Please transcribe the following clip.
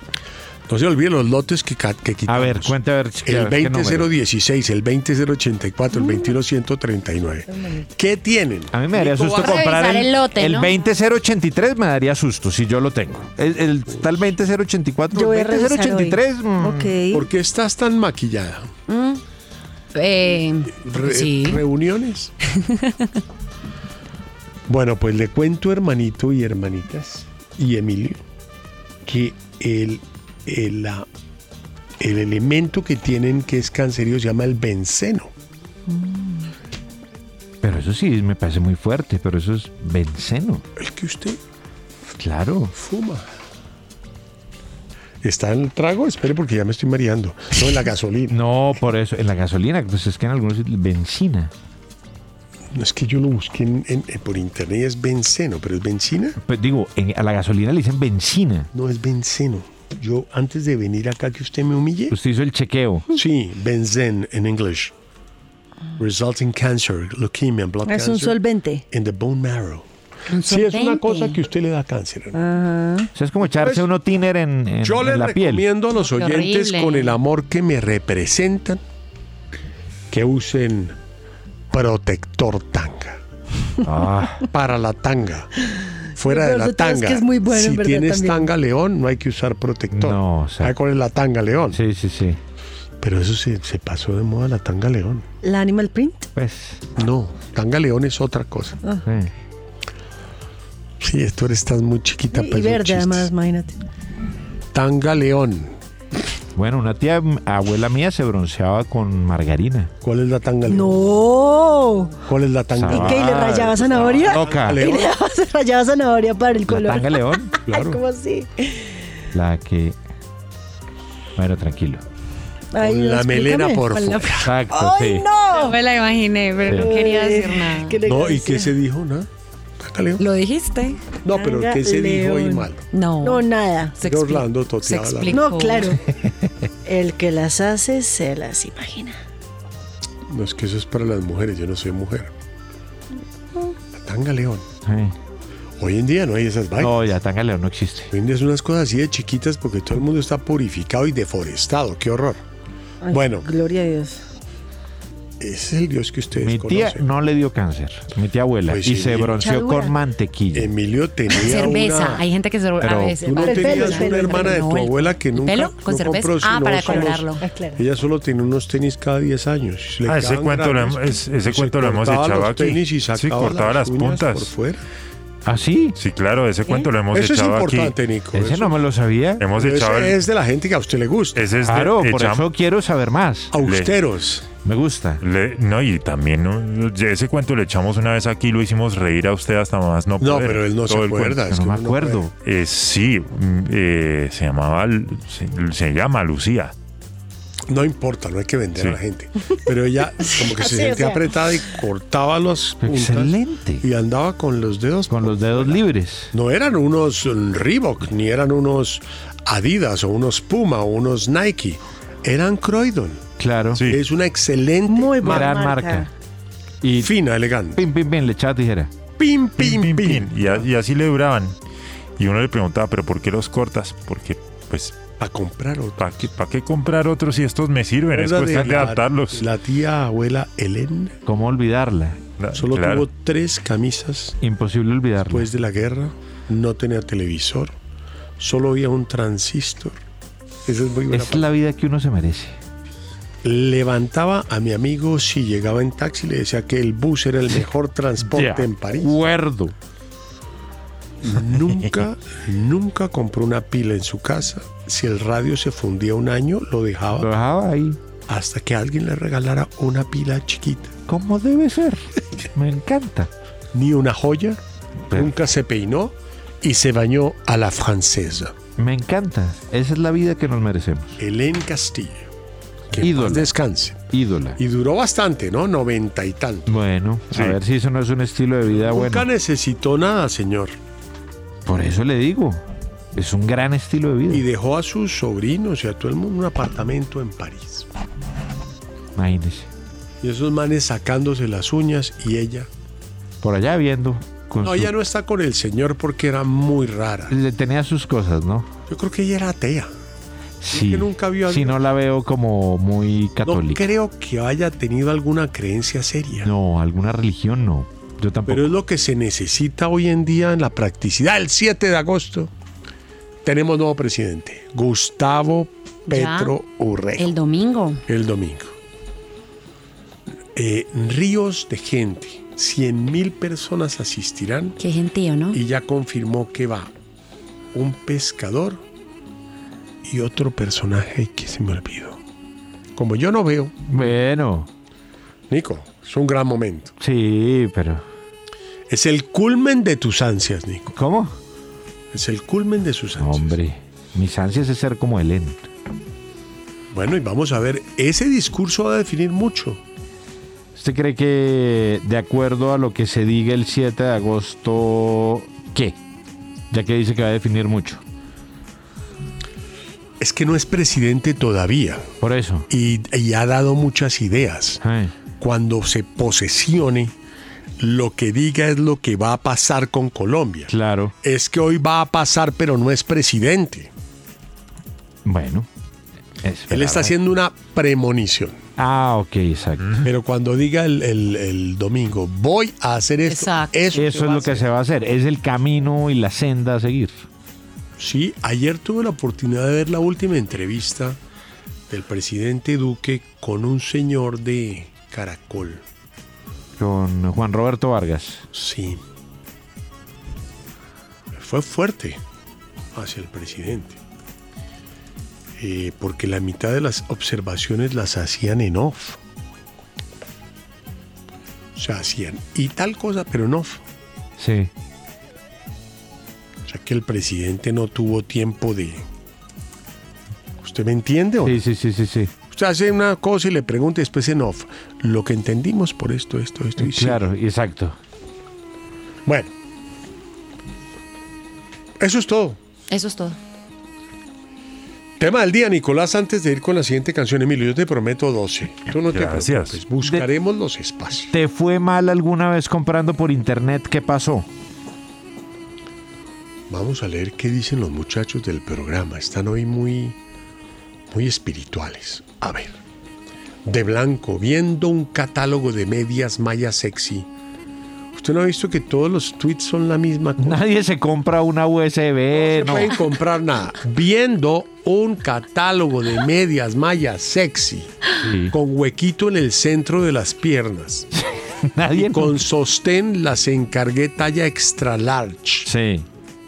No se olviden los lotes que, ca- que quitamos. A ver, cuente a ver. El ¿qué número? 20016, el 20084, el 21139. ¿Qué tienen? A mí me daría susto Nico, comprar revisar el, el lote, el ¿no? 20083 me daría susto si yo lo tengo. El, el tal 20084, Yo voy a el revisar 20083. hoy. mm. Ok. ¿Por qué estás tan maquillada? Mm. Eh, Re- sí. ¿Reuniones? Bueno, pues le cuento, hermanito y hermanitas, y Emilio, que el, el, la- el elemento que tienen que es cancerígeno se llama el benceno. Pero eso sí me parece muy fuerte, pero eso es benceno. Es que usted. Claro. Fuma. ¿Está en el trago? Espere porque ya me estoy mareando. No, en la gasolina. No, por eso. En la gasolina, pues es que en algunos sitios, bencina. Es que yo lo busqué en- en- en- por internet y es benceno, pero es bencina. Pues digo, en- a la gasolina le dicen bencina. No, es benceno. Yo, antes de venir acá, que usted me humille. Usted hizo el chequeo. Sí, benzen en inglés. Results in cancer, leukemia, and blood Es cancer. un solvente. In the bone marrow. Un Sí, es una solvente. cosa que usted le da cáncer. hermano. O sea, es como echarse Pues, uno tiner en, en- Yo en les la piel. recomiendo a los Qué oyentes horrible. con el amor que me representan que usen protector tanga. Ah. Para la tanga. Fuera Lo de peor la de todo es que tanga. es muy bueno, en si verdad, tienes también. tanga león, no hay que usar protector. No, o sea. ¿Sabe cuál es la tanga león? Sí, sí, sí. Pero eso se, se pasó de moda la tanga león. La Animal Print. Pues. No, tanga león es otra cosa. Ah. Sí, esto eres estás muy chiquita Y para esos verde, Pues chistes. además, imagínate. Tanga león. Bueno, una tía, abuela mía, se bronceaba con margarina. ¿Cuál es la tanga león? ¡No! ¿Cuál es la tanga ¿Y qué? ¿Y le Ah, rayaba zanahoria? Loca. Y le rayaba zanahoria para el color. La tanga león. Ay, ¿cómo así? La que. Bueno, tranquilo. Ay, Con la explícame, melena por con la- fuera. Exacto, ¡Ay, sí. no! No me la imaginé, pero Sí. no quería decir nada. ¿Qué le No, ¿y qué se dijo? ¿No? Tanga león. Lo dijiste. No, pero Tanga ¿qué se dijo ahí león. mal? No. No, nada. Se Era Orlando toteaba la- No, claro. El que las hace se las imagina. No, es que eso es para las mujeres, yo no soy mujer. La tanga león. Hoy en día no hay esas vainas. No, ya tanga león no existe. Hoy en día son unas cosas así de chiquitas porque todo el mundo está purificado y deforestado. ¡Qué horror! bueno. Gloria a Dios. Es el Dios que ustedes Mi tía conocen. no le dio cáncer. Mi tía abuela. Pues y sí, se mira. bronceó Chadura. con mantequilla. Emilio tenía Cerveza. una... Hay gente que se Pero a veces. Tú no va- tenías Pero una no, hermana de no, tu el- abuela que el nunca pelo con no cerveza. compró Ah, sino para unos- colorarlo. Ella solo tiene unos tenis cada 10 años. Le Ah, ese quedaban cuento lo grandes. hem- es- ese Se cuento lo hemos cortaba echado los aquí. tenis Sí, y sacaba cortaba las uñas puntas. Por fuera. ¿Eh? ¿Ah, sí? Sí, claro, ese cuento lo hemos Eso es echado aquí. importante, Nico, Ese eso- no me lo sabía. Hemos Pero echado ese el- es de la gente que a usted le gusta. Ese es de- Claro, por echam- eso quiero saber más. Austeros. Me gusta. no, y también ¿no? ese cuento le echamos una vez aquí, lo hicimos reír a usted hasta más no No, poder. pero él no se Todo el acuerda, cuento. es que No me uno no acuerdo. Eh, sí, mm, eh, se llamaba, Lu- se, se llama Lucía. No importa, no hay que vender Sí. a la gente. Pero ella como que Sí, se o sentía sea. apretada y cortaba los puntas. Excelente. Y andaba con los dedos. Con los dedos libres. No eran unos mm, Reebok, ni eran unos Adidas o unos Puma o unos Nike. Eran Croydon. Claro. Es una excelente Muy buena Gran marca. marca. Y Fina, elegante. Pim, pim, pim, le echaba tijera. Pim, pim, pim. Y, a- y así le duraban. Y uno le preguntaba, ¿pero por qué los cortas? Porque, pues. Para comprar otros. ¿Para qué, pa' qué comprar otros si estos me sirven? Es ¿Recuerdas de cuestión de la- adaptarlos. La tía abuela Helen. ¿Cómo olvidarla? Solo claro. tuvo tres camisas. Imposible olvidarla. Después de la guerra, no tenía televisor. Solo había un transistor. Esa es muy buena Es la vida que uno se merece. levantaba a mi amigo si llegaba en taxi, le decía que el bus era el mejor transporte De en París. acuerdo. Nunca, nunca compró una pila en su casa. Si el radio se fundía un año, lo dejaba. Lo dejaba ahí. Hasta que alguien le regalara una pila chiquita. ¿Cómo debe ser? Me encanta. Ni una joya. Nunca se peinó y se bañó a la francesa. Me encanta. Esa es la vida que nos merecemos. Helen Castillo. Que en Ídola. paz descanse. Ídola. Y duró bastante, ¿no? Noventa y tanto. Bueno, Sí. a ver si eso no es un estilo de vida bueno. Nunca necesitó nada, señor. Por eso le digo. Es un gran estilo de vida. Y dejó a sus sobrinos y a todo el mundo un apartamento en París. Imagínese. Y esos manes sacándose las uñas y ella. Por allá viendo. Con No, su- ella no está con el señor porque era muy rara. Le tenía sus cosas, ¿no? Yo creo que ella era atea. Sí. que nunca vio a Si Dios. no la veo como muy No católica. creo que haya tenido alguna creencia seria. No, alguna religión no. Yo tampoco. Pero es lo que se necesita hoy en día en la practicidad. El 7 de agosto tenemos nuevo presidente, Gustavo Ya. Petro Urrego. El domingo. el domingo. Eh, ríos de gente, 100 mil personas asistirán. Qué gentío, ¿no? Y ya confirmó que va un pescador y otro personaje que se me olvidó. Como yo no veo. Bueno. Nico, es un gran momento. Sí, pero. Es el culmen de tus ansias, Nico. ¿Cómo? Es el culmen de sus ansias. Hombre, mis ansias es ser como Helen. Bueno, y vamos a ver, ese discurso va a definir mucho. ¿Usted cree que de acuerdo a lo que se diga el 7 de agosto, qué? Ya que dice que va a definir mucho. Es que no es presidente todavía. Por eso. Y, y ha dado muchas ideas. Cuando se posesione, lo que diga es lo que va a pasar con Colombia. Claro. Es que hoy va a pasar, pero no es presidente. Bueno. Él está haciendo una premonición. Ah, ok, exacto. Pero cuando diga el, el- el domingo, voy a hacer esto. Eso, Eso es lo que se va a hacer. Es el camino y la senda a seguir. Sí, ayer tuve la oportunidad de ver la última entrevista del presidente Duque con un señor de Caracol. Con Juan Roberto Vargas. Sí. Fue fuerte hacia el presidente. Eh, porque la mitad de las observaciones las hacían en off. O sea, hacían y tal cosa, pero en off. Sí. O sea que el presidente no tuvo tiempo de. ¿Usted me entiende? o no? Sí, sí, sí, sí, sí. Usted hace una cosa y le pregunta después en off. Lo que entendimos por esto, esto, esto y sí. Claro, exacto. Bueno. Eso es todo. Eso es todo. Tema del día, Nicolás, antes de ir con la siguiente canción, Emilio, yo te prometo 12. Tú no te Gracias. preocupes. Buscaremos los espacios. ¿Te fue mal alguna vez comprando por internet? ¿Qué pasó? Vamos a leer qué dicen los muchachos del programa. Están hoy muy, muy espirituales. A ver. De blanco, viendo un catálogo de medias mayas sexy. ¿Usted no ha visto que todos los tweets son la misma cosa? Nadie se compra una USB, no no. pueden comprar nada. Viendo un catálogo de medias mayas sexy con huequito en el centro de las piernas. Y con sostén las encargué talla extra large. Sí.